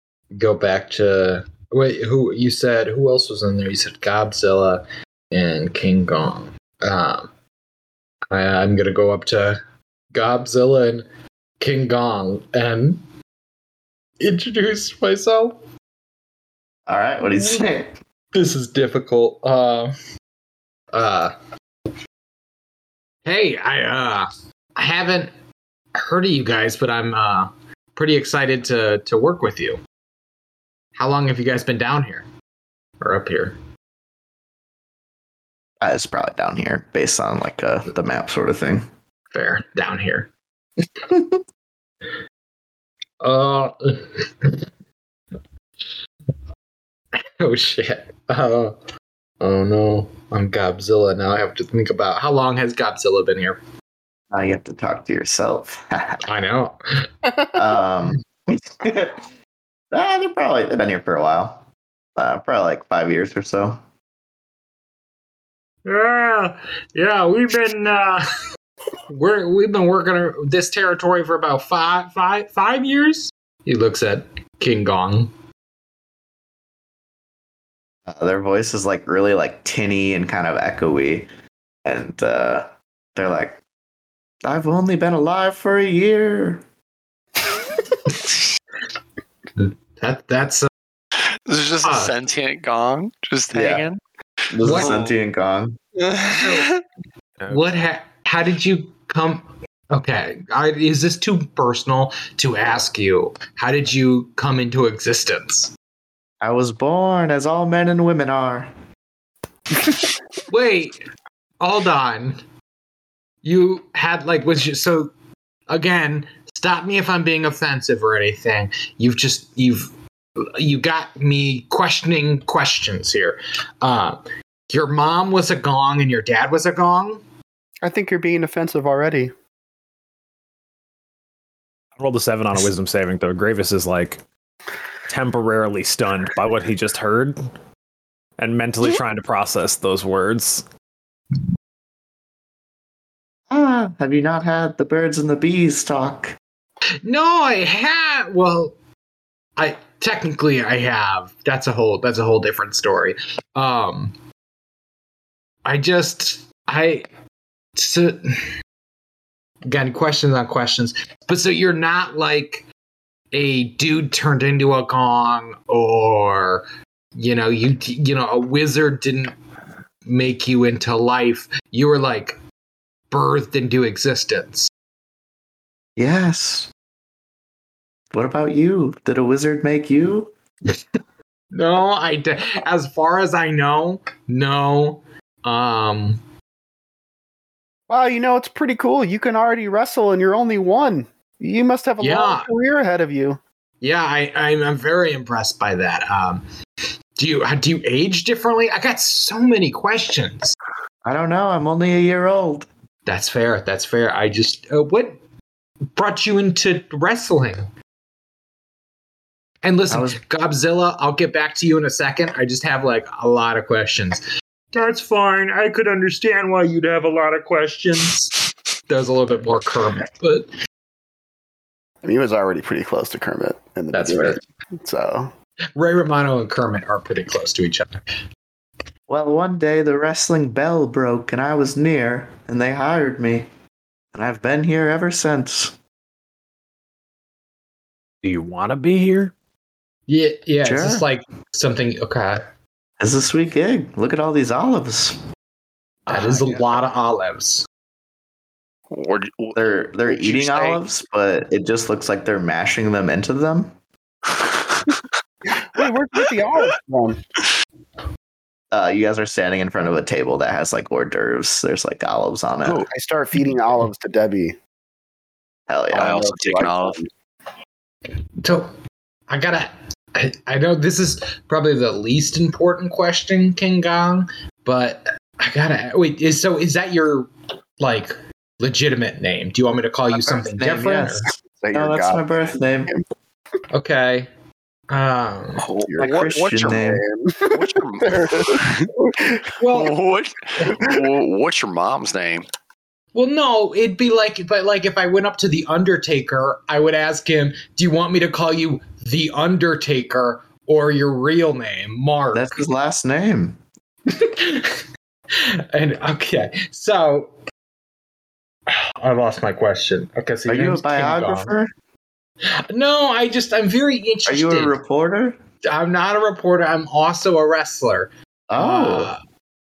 go back to wait. Who you said? Who else was in there? You said Godzilla and King Kong. Um, I, I'm gonna go up to Godzilla and King Kong and introduce myself. All right, what do you say? This is difficult. Uh, uh, hey, I uh, I haven't heard of you guys, but I'm uh, pretty excited to to work with you. How long have you guys been down here or up here? Uh, it's probably down here based on like uh, the map sort of thing. Fair. Down here. uh, oh, shit. Oh, oh, no. I'm Godzilla. Now I have to think about how long has Godzilla been here? Now you have to talk to yourself. I know. um, ah, they're probably they've been here for a while. Uh, probably like five years or so. Yeah, yeah, we've been uh, we're we've been working our- this territory for about five five five years. He looks at King Gong. Uh, their voice is like really like tinny and kind of echoey, and uh, they're like, "I've only been alive for a year." That that's uh, This is just a Ah. sentient gong just Yeah. hanging. This What? is sentient gong. what. Ha- how did you come? Okay, I, is this too personal to ask you? How did you come into existence? I was born as all men and women are. Wait, hold on. You had like was you, so again. Stop me if I'm being offensive or anything. You've just you've you got me questioning questions here. Uh, your mom was a gong and your dad was a gong. I think you're being offensive already. I rolled a seven on a wisdom saving throw. Gravis is like temporarily stunned by what he just heard and mentally trying to process those words. Ah, have you not had the birds and the bees talk? No, I have. Well, I technically I have. That's a whole that's a whole different story. Um, I just I so again questions on questions. But so you're not like a dude turned into a gong, or you know you you know a wizard didn't make you into life. You were like birthed into existence. Yes. What about you? Did a wizard make you? No, I d- as far as I know, no. Um, Wow, you know, it's pretty cool. You can already wrestle and you're only one. You must have a long Yeah. career ahead of you. yeah, I, I'm, I'm very impressed by that. Um, do you do you age differently? I got so many questions. I don't know. I'm only a year old. That's fair. That's fair. I just uh, what brought you into wrestling? And listen, I was- Godzilla, I'll get back to you in a second. I just have like a lot of questions. That's fine. I could understand why you'd have a lot of questions. That was a little bit more Kermit, but I mean, he was already pretty close to Kermit in the That's beginning. So Ray Romano and Kermit are pretty close to each other. Well, one day the wrestling bell broke and I was near, and they hired me. And I've been here ever since. Do you want to be here? Yeah, yeah. Sure. It's just like something. Okay, It's a sweet gig. Look at all these olives. that Ah, is a lot of olives. Or, or- They're they're What'd you eating say? olives, but it just looks like they're mashing them into them. wait, where'd you get the olive from? Uh, you guys are standing in front of a table that has like hors d'oeuvres. There's like olives on it. I start feeding olives to Debbie. Hell I yeah! also she take an likes olive. So I gotta. I, I know this is probably the least important question, King Gong, but I gotta wait. Is so? Is that your like legitimate name? Do you want me to call you something Name, different? yes. Say No, you're Oh, that's my God. birth name. or- Okay. Um, My What- what's your Christian name. What's your, well, what, what's your mom's name? Well, no, it'd be like, but like if I went up to the Undertaker, I would ask him, "Do you want me to call you the Undertaker or your real name, Mark?" That's his last name. and okay, so I lost my question. Okay, so Are your you a name's King Kong. biographer? No, I just I'm very Are interested. you a reporter? I'm not a reporter. I'm also a wrestler. Oh, Uh,